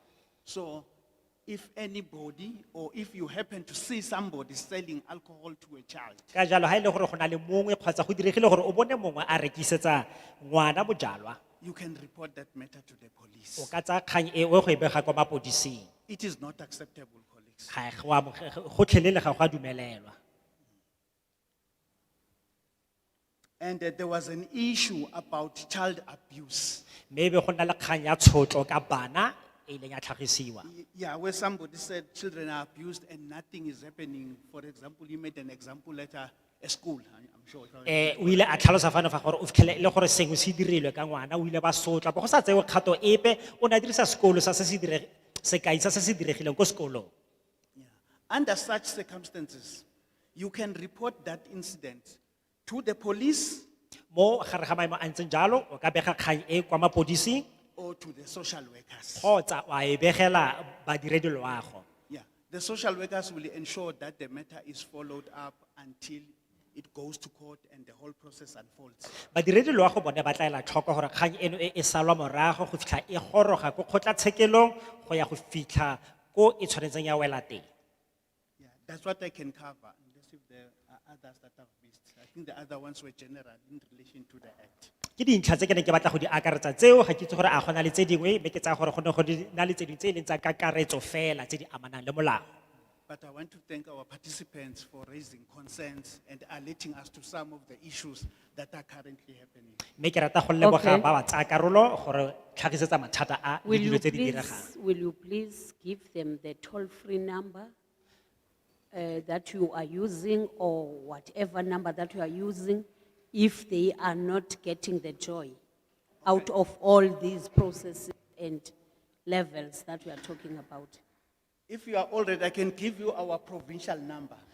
So if anybody or if you happen to see somebody selling alcohol to a child, ka jalo ha ile gore go na le mongwe kgotsa go diregile gore o bone mongwe a rekisetsa ngwana bojalwa you can report that matter to the police. o ka tsaya kgang e o ye go e bega kwa mapodising It is not acceptable, colleagues. ga go amoge- gotlhelele ga go a dumelelwa And uh, there was an issue about child abuse. mme e be go nna le kgang ya tshotlo ka bana e ileng ya tlhagisiwa Y- Yeah, where somebody said children are abused and nothing is happening. For example, you made an example at a, a school, I- I'm sure. eh o ile a tlhalosa fano fa gore o fitlhele le gore sengwe se dirilwe ka ngwana o ile ba sotla bo go sa tsewe kgato epe o ne a dirisa sekolo sa se se dire sekai sa se se diregileng ko sekolong Yeah. Under such circumstances, you can report that incident to the police mo gare ga maemo a ntseng jalo o ka bega kgang e kwa mapodising or to the social workers. kgotsa wa e begela badiredi loago Yeah, the social workers will ensure that the matter is followed up until it goes to court and the whole process unfolds. badiredi loago bone ba tla ela tlhoko gore kgang eno e e salwa morago go fitlha e goroga ko kgotlatshekelong go ya go fitlha ko e tshwanetseng ya wela teng Yeah, that's what I can cover, unless if there are others that I've missed. I think the other ones were general in relation to the act. ke dintlha tse ke ne ke batla go di akaretsa tseo ga ke itse gore a gona le tse dingwe mme ke tsaya gore go ne go di- na le tse dingwe tse e leng tsa kakaretso fela tse di amanang le molao But I want to thank our participants for raising concerns and alerting us to some of the issues that are currently happening. mme ke rata go leboga Okay. ba ba tsaya karolo gore tlhagisetsa mathata a le Will dilo you tse di please, diregang will you please give them the toll-free number uh, that you are using or whatever number that you are using if they are not getting the joy out of all these processes and levels that we are talking about? If you are already, I can give you our provincial number.